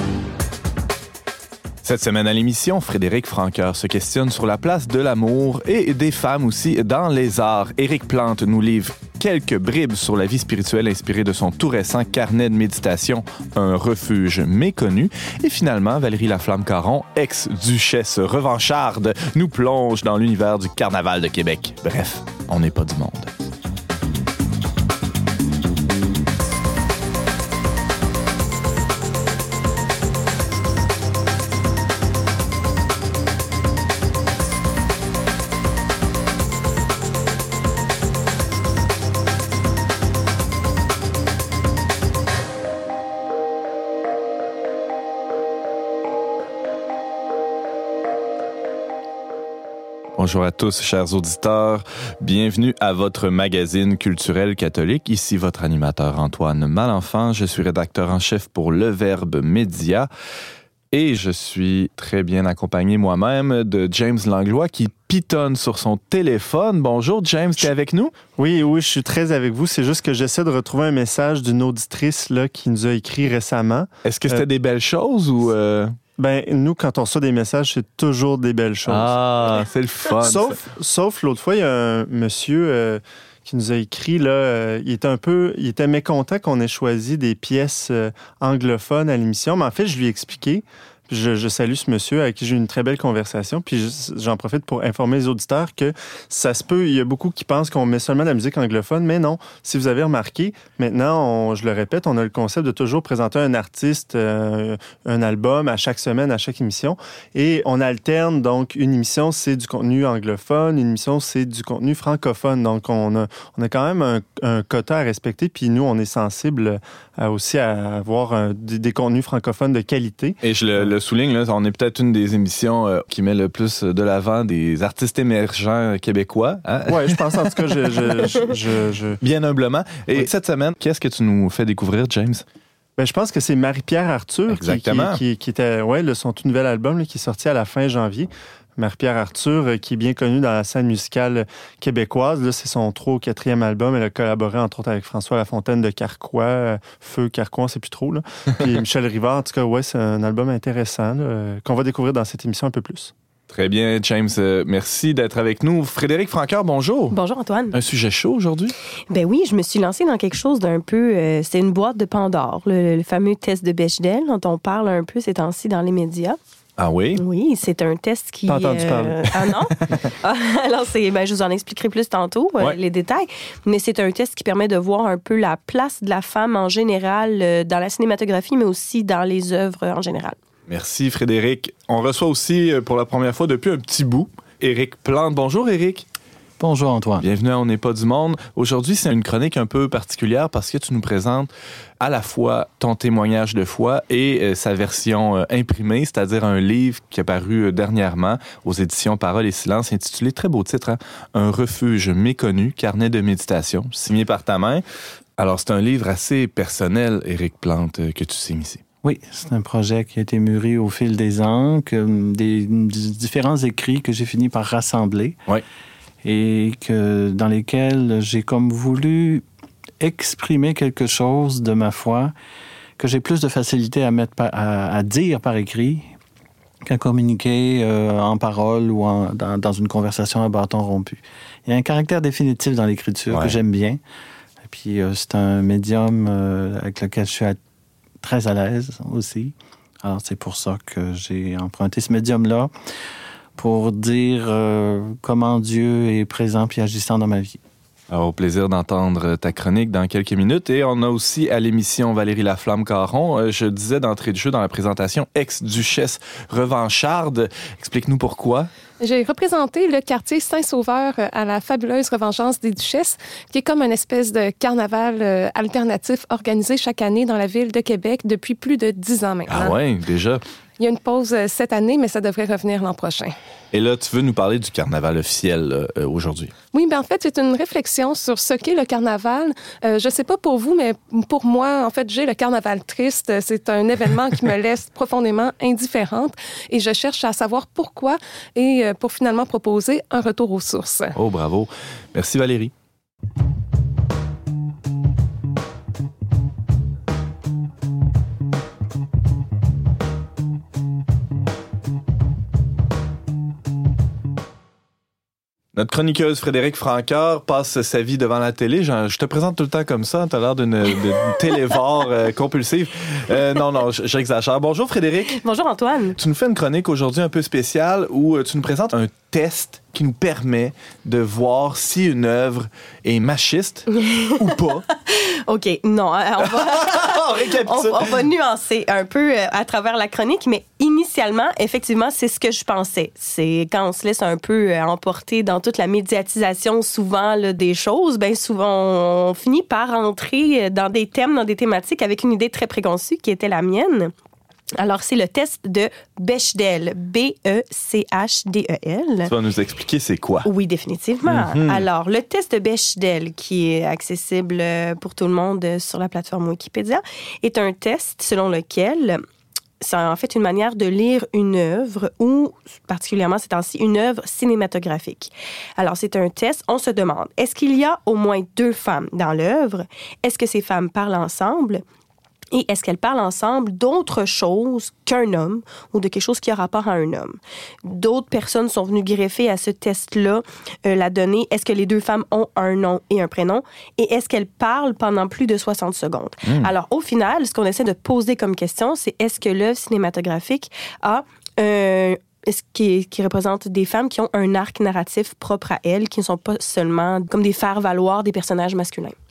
Cette semaine à l'émission, Frédéric Franqueur se questionne sur la place de l'amour et des femmes aussi dans les arts. Éric Plante nous livre quelques bribes sur la vie spirituelle inspirée de son tout récent carnet de méditation, Un refuge méconnu. Et finalement, Valérie Laflamme-Caron, ex-duchesse revancharde, nous plonge dans l'univers du carnaval de Québec. Bref, on n'est pas du monde. Bonjour à tous, chers auditeurs. Bienvenue à votre magazine culturel catholique. Ici votre animateur Antoine Malenfant. Je suis rédacteur en chef pour Le Verbe Média. Et je suis très bien accompagné moi-même de James Langlois qui pitonne sur son téléphone. Bonjour James, tu es avec nous? Oui, oui, je suis très avec vous. C'est juste que j'essaie de retrouver un message d'une auditrice là, qui nous a écrit récemment. Est-ce que c'était euh, des belles choses ou... Euh... Ben, nous, quand on reçoit des messages, c'est toujours des belles choses. Ah, c'est le fun. sauf, sauf l'autre fois, il y a un monsieur euh, qui nous a écrit, là, euh, il était un peu, il était mécontent qu'on ait choisi des pièces euh, anglophones à l'émission, mais en fait, je lui ai expliqué. Je, salue ce monsieur avec qui j'ai eu une très belle conversation. Puis j'en profite pour informer les auditeurs que ça se peut. Il y a beaucoup qui pensent qu'on met seulement de la musique anglophone, mais non. Si vous avez remarqué, maintenant, je le répète, on a le concept de toujours présenter un artiste, euh, un album à chaque semaine, à chaque émission. Et on alterne. Donc, une émission, c'est du contenu anglophone. Une émission, c'est du contenu francophone. Donc, on a, on a quand même un, un quota à respecter. Puis nous, on est sensible aussi à avoir des, contenus francophones de qualité. Et je le, souligne, là, on est peut-être une des émissions euh, qui met le plus de l'avant des artistes émergents québécois. Hein? Oui, je pense en tout cas, je, je, je, bien humblement. Et cette semaine, qu'est-ce que tu nous fais découvrir, James? Ben, je pense que c'est Marie-Pierre Arthur Exactement. Qui, qui, était ouais, le, son tout nouvel album qui est sorti à la fin janvier. Marie-Pierre Arthur, euh, qui est bien connue dans la scène musicale québécoise. Là, c'est son trop quatrième album. Elle a collaboré, entre autres, avec François Lafontaine de Carquois, euh, Feu Carquois, c'est plus trop. Là. Puis Michel Rivard, en tout cas, ouais, c'est un album intéressant qu'on va découvrir dans cette émission un peu plus. Très bien, James. Euh, merci d'être avec nous. Frédéric Francoeur, bonjour. Bonjour, Antoine. Un sujet chaud aujourd'hui? Ben oui, je me suis lancée dans quelque chose d'un peu. c'est une boîte de Pandore, le, le, fameux test de Bechdel dont on parle un peu ces temps-ci dans les médias. Ah oui? Oui, c'est un test qui. Pas entendu euh, Ah non? Ah, alors, c'est, ben, je vous en expliquerai plus tantôt, euh, les détails. Mais c'est un test qui permet de voir un peu la place de la femme en général euh, dans la cinématographie, mais aussi dans les œuvres en général. Merci, Frédéric. On reçoit aussi pour la première fois depuis un petit bout Éric Plante. Bonjour, Éric. Bonjour Antoine. Bienvenue à On n'est pas du monde. Aujourd'hui, c'est une chronique un peu particulière parce que tu nous présentes à la fois ton témoignage de foi et euh, sa version euh, imprimée, c'est-à-dire un livre qui est paru euh, dernièrement aux éditions Parole et Silence, intitulé, très beau titre, hein, Un refuge méconnu, carnet de méditation, signé par ta main. Alors, c'est un livre assez personnel, Éric Plante, que tu signes ici. Oui, c'est un projet qui a été mûri au fil des ans, que, des, différents écrits que j'ai fini par rassembler. Oui et que dans lesquels j'ai comme voulu exprimer quelque chose de ma foi que j'ai plus de facilité à mettre à, dire par écrit qu'à communiquer euh, en parole ou dans, une conversation à bâton rompu. Il y a un caractère définitif dans l'écriture que j'aime bien. Et puis euh, c'est un médium euh, avec lequel je suis très à l'aise aussi. Alors c'est pour ça que j'ai emprunté ce médium-là pour dire euh, comment Dieu est présent et agissant dans ma vie. Alors, au plaisir d'entendre ta chronique dans quelques minutes. Et on a aussi à l'émission Valérie Laflamme-Caron. Euh, je disais d'entrée de jeu dans la présentation ex-duchesse revancharde. Explique-nous pourquoi. J'ai représenté le quartier Saint-Sauveur euh, à la fabuleuse Revengeance des Duchesses, qui est comme une espèce de carnaval alternatif organisé chaque année dans la ville de Québec depuis plus de dix ans maintenant. Ah ouais, déjà. Il y a une pause euh, cette année, mais ça devrait revenir l'an prochain. Et là, tu veux nous parler du carnaval officiel euh, aujourd'hui? Oui, bien en fait, c'est une réflexion sur ce qu'est le carnaval. Euh, je ne sais pas pour vous, mais pour moi, en fait, j'ai le carnaval triste. C'est un événement qui me laisse profondément indifférente et je cherche à savoir pourquoi et pour finalement proposer un retour aux sources. Oh, bravo. Merci Valérie. Notre chroniqueuse Frédéric Francard passe sa vie devant la télé. Je, je te présente tout le temps comme ça. Tu as l'air d'une télévore euh, compulsive. Euh, non, non, j'exagère. Bonjour Frédéric. Bonjour Antoine. Tu nous fais une chronique aujourd'hui un peu spéciale où euh, tu nous présentes un test qui nous permet de voir si une œuvre est machiste ou pas. OK, non, euh, on va, On va nuancer un peu euh, à travers la chronique, mais initialement, effectivement, c'est ce que je pensais. C'est quand on se laisse un peu euh, emporter dans toute la médiatisation souvent là, des choses, ben souvent on finit par entrer dans des thèmes, dans des thématiques avec une idée très préconçue qui était la mienne. Alors, c'est le test de Bechdel, B-E-C-H-D-E-L. Tu vas nous expliquer c'est quoi. Oui, définitivement. Mhm. Alors, le test de Bechdel, qui est accessible euh, pour tout le monde euh, sur la plateforme Wikipédia, est un test selon lequel c'est en fait une manière de lire une œuvre ou, particulièrement ces temps-ci, une œuvre cinématographique. Alors, c'est un test. On se demande, est-ce qu'il y a au moins deux femmes dans l'œuvre? Est-ce que ces femmes parlent ensemble? Et est-ce qu'elles parlent ensemble d'autre chose qu'un homme ou de quelque chose qui a rapport à un homme? D'autres personnes sont venues greffer à ce test-là euh, la donnée. Est-ce que les deux femmes ont un nom et un prénom? Et est-ce qu'elles parlent pendant plus de 60 secondes? Alors, au final, ce qu'on essaie de poser comme question, c'est est-ce que l'œuvre cinématographique a euh, est-ce qui, qui représente des femmes qui ont un arc narratif propre à elles, qui ne sont pas seulement comme des faire-valoir des personnages masculins?